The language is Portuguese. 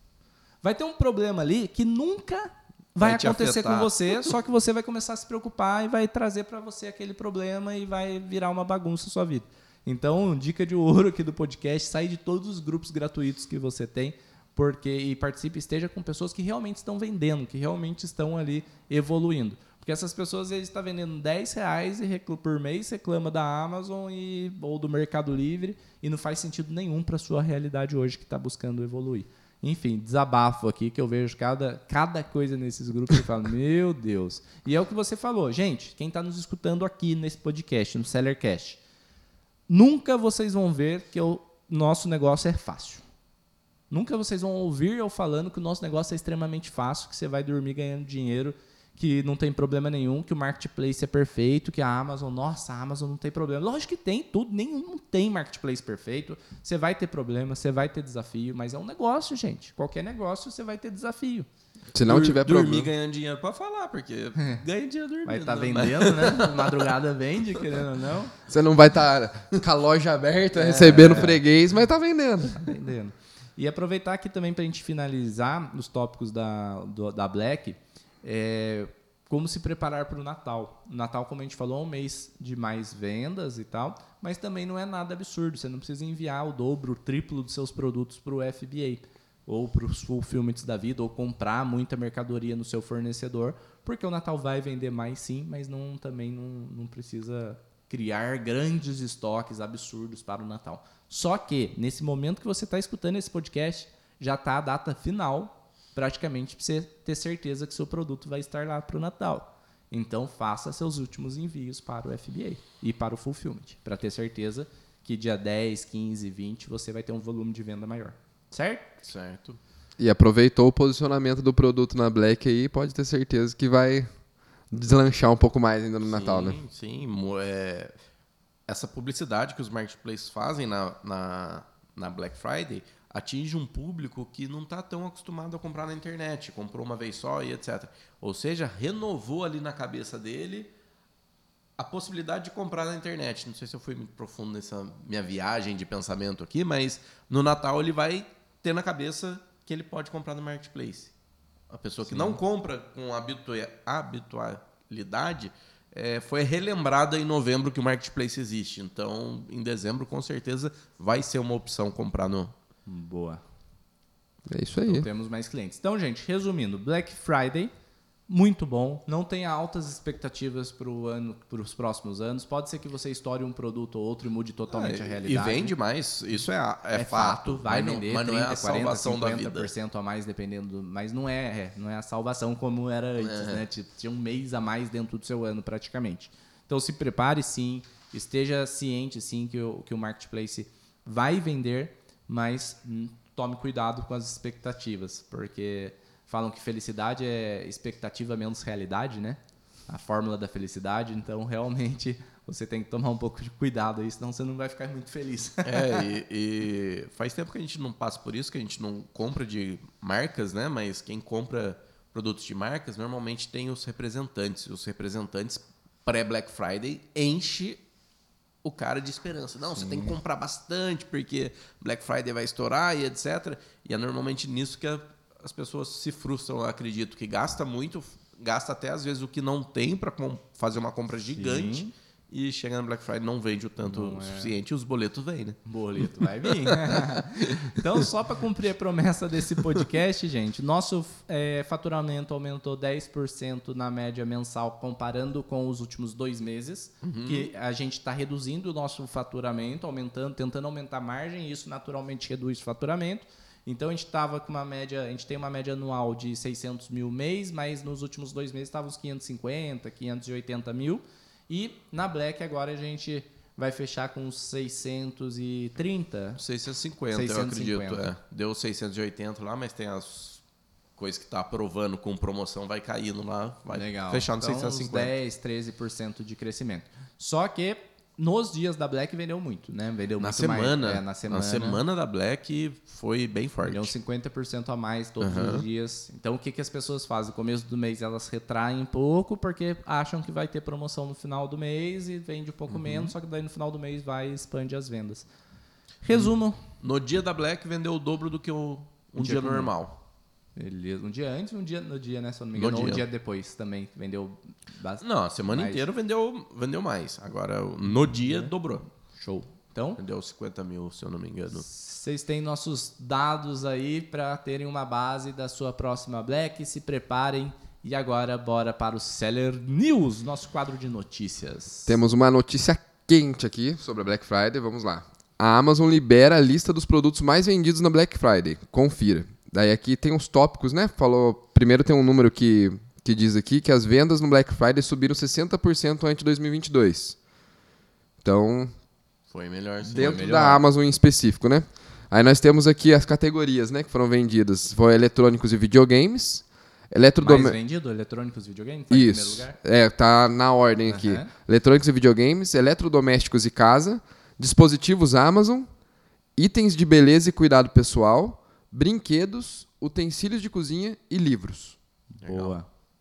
Vai ter um problema ali que nunca vai, Vai te acontecer com você, só que você vai começar a se preocupar e vai trazer para você aquele problema e vai virar uma bagunça a sua vida. Então, dica de ouro aqui do podcast, sai de todos os grupos gratuitos que você tem, porque e participe, esteja com pessoas que realmente estão vendendo, que realmente estão ali evoluindo. Porque essas pessoas eles estão vendendo 10 reais por mês, reclama da Amazon e, ou do Mercado Livre e não faz sentido nenhum para sua realidade hoje que está buscando evoluir. Enfim, desabafo aqui que eu vejo cada, cada coisa nesses grupos e falo, meu Deus. E é o que você falou, gente, quem está nos escutando aqui nesse podcast, no Sellercast, nunca vocês vão ver que o nosso negócio é fácil. Nunca vocês vão ouvir eu falando que o nosso negócio é extremamente fácil, que você vai dormir ganhando dinheiro, que não tem problema nenhum, que o marketplace é perfeito, que a Amazon, nossa, a Amazon não tem problema. Lógico que tem tudo, nenhum não tem marketplace perfeito. Você vai ter problema, você vai ter desafio, mas é um negócio, gente. Qualquer negócio você vai ter desafio. Se não Dur- tiver Dormir problema. ganhando dinheiro pode falar, porque ganha dinheiro dormindo. Vai estar né? vendendo, né? Madrugada vende, querendo ou não. Você não vai estar com a loja aberta, recebendo freguês, mas tá vendendo. Tá vendendo. E aproveitar aqui também para a gente finalizar os tópicos da, do- da Black, é, como se preparar para o Natal. O Natal, como a gente falou, é um mês de mais vendas e tal, mas também não é nada absurdo. Você não precisa enviar o dobro, o triplo dos seus produtos para o FBA ou para os fulfillments da vida, ou comprar muita mercadoria no seu fornecedor, porque o Natal vai vender mais sim, mas não, também não, não precisa criar grandes estoques absurdos para o Natal. Só que, nesse momento que você está escutando esse podcast, já está a data final, praticamente, para você ter certeza que seu produto vai estar lá para o Natal. Então, faça seus últimos envios para o FBA e para o Fulfillment, para ter certeza que dia 10, 15, 20 você vai ter um volume de venda maior. Certo? Certo. E aproveitou o posicionamento do produto na Black aí, pode ter certeza que vai deslanchar um pouco mais ainda no Natal, né? Sim, sim. é, essa publicidade que os marketplaces fazem na, na, na Black Friday atinge um público que não está tão acostumado a comprar na internet, comprou uma vez só e etc. Ou seja, renovou ali na cabeça dele a possibilidade de comprar na internet. Não sei se eu fui muito profundo nessa minha viagem de pensamento aqui, mas no Natal ele vai ter na cabeça que ele pode comprar no marketplace. A pessoa que não compra com habitua- habitualidade é, foi relembrada em novembro que o marketplace existe. Então, em dezembro, com certeza, vai ser uma opção comprar no. Boa. É isso Então aí. temos mais clientes. Então, gente, resumindo, Black Friday, muito bom. Não tenha altas expectativas para ano, os próximos anos. Pode ser que você estoure um produto ou outro e mude totalmente É, a e realidade. vende mais, isso é, é, É, fato, vai mas vender não, mas não 30, é a 40, salvação da vida. 50% a mais, dependendo do... Mas não é, é, não é a salvação como era antes, É. né? Tinha um mês a mais dentro do seu ano, praticamente. Então, se prepare, sim. Esteja ciente, sim, que o, que o Marketplace vai vender, mas hum, tome cuidado com as expectativas, porque falam que felicidade é expectativa menos realidade, né? A fórmula da felicidade. Então, realmente, você tem que tomar um pouco de cuidado aí, senão você não vai ficar muito feliz. É, e, e faz tempo que a gente não passa por isso, que a gente não compra de marcas, né? Mas quem compra produtos de marcas normalmente tem os representantes. Os representantes pré-Black Friday enche o cara de esperança. Não, você tem que comprar bastante porque Black Friday vai estourar e etc. E é normalmente nisso que a- as pessoas se frustram, acredito, que gasta muito, gasta até às vezes o que não tem para fazer uma compra gigante. Sim. E chega no Black Friday não vende o tanto o suficiente e os boletos vêm, né? Boleto vai vir. então, só para cumprir a promessa desse podcast, gente, nosso é, faturamento aumentou 10% na média mensal comparando com os últimos dois meses. Que a gente está reduzindo o nosso faturamento, aumentando, tentando aumentar a margem, e isso naturalmente reduz o faturamento. Então a gente estava com uma média, a gente tem uma média anual de 600 mil mês, mas nos últimos dois meses estava uns 550, 580 mil. E na Black agora a gente vai fechar com uns 630. 650, eu 650. acredito. É. Deu 680 lá, mas tem as coisa que tá aprovando com promoção vai caindo lá, vai Legal. fechar no então, 650. uns 10, 13% de crescimento. Só que nos dias da Black vendeu muito, né? Vendeu Na muito semana, mais. É, na semana. na semana da Black foi bem forte. Vendeu uns 50% a mais todos Aham. os dias. Então, o que, que as pessoas fazem? No começo do mês, elas retraem um pouco, porque acham que vai ter promoção no final do mês e vende um pouco Uhum. menos, só que daí no final do mês vai e expande as vendas. Resumo. No dia da Black vendeu o dobro do que o, um dia dia, comum. normal. Beleza. Um dia antes e um dia no dia, né? Se eu não me No engano. Ou um dia. depois também. Vendeu bastante. Não, a semana Mais. inteira vendeu, vendeu mais. Agora, no dia, dobrou. Show. Então, Vendeu 50 mil, se eu não me engano. Vocês têm nossos dados aí para terem uma base da sua próxima Black. Se preparem. E agora, bora para o Seller News, nosso quadro de notícias. Temos uma notícia quente aqui sobre a Black Friday. Vamos lá. A Amazon libera a lista dos produtos mais vendidos na Black Friday. Confira. Daí aqui tem uns tópicos, né? Falou. Primeiro tem um número que, que diz aqui que as vendas no Black Friday subiram 60% ante 2022. Então, Foi melhor. sim. dentro melhor. da Amazon em específico, né? Aí nós temos aqui as categorias, né, que foram vendidas. Foi eletrônicos e videogames, Mais eletrodomésticos. vendido, eletrônicos, videogames? Tá em primeiro Isso. lugar? É, tá na ordem aqui. Aham. Eletrônicos e videogames, eletrodomésticos e casa, dispositivos Amazon, itens de beleza e cuidado pessoal, brinquedos, utensílios de cozinha e livros. Boa.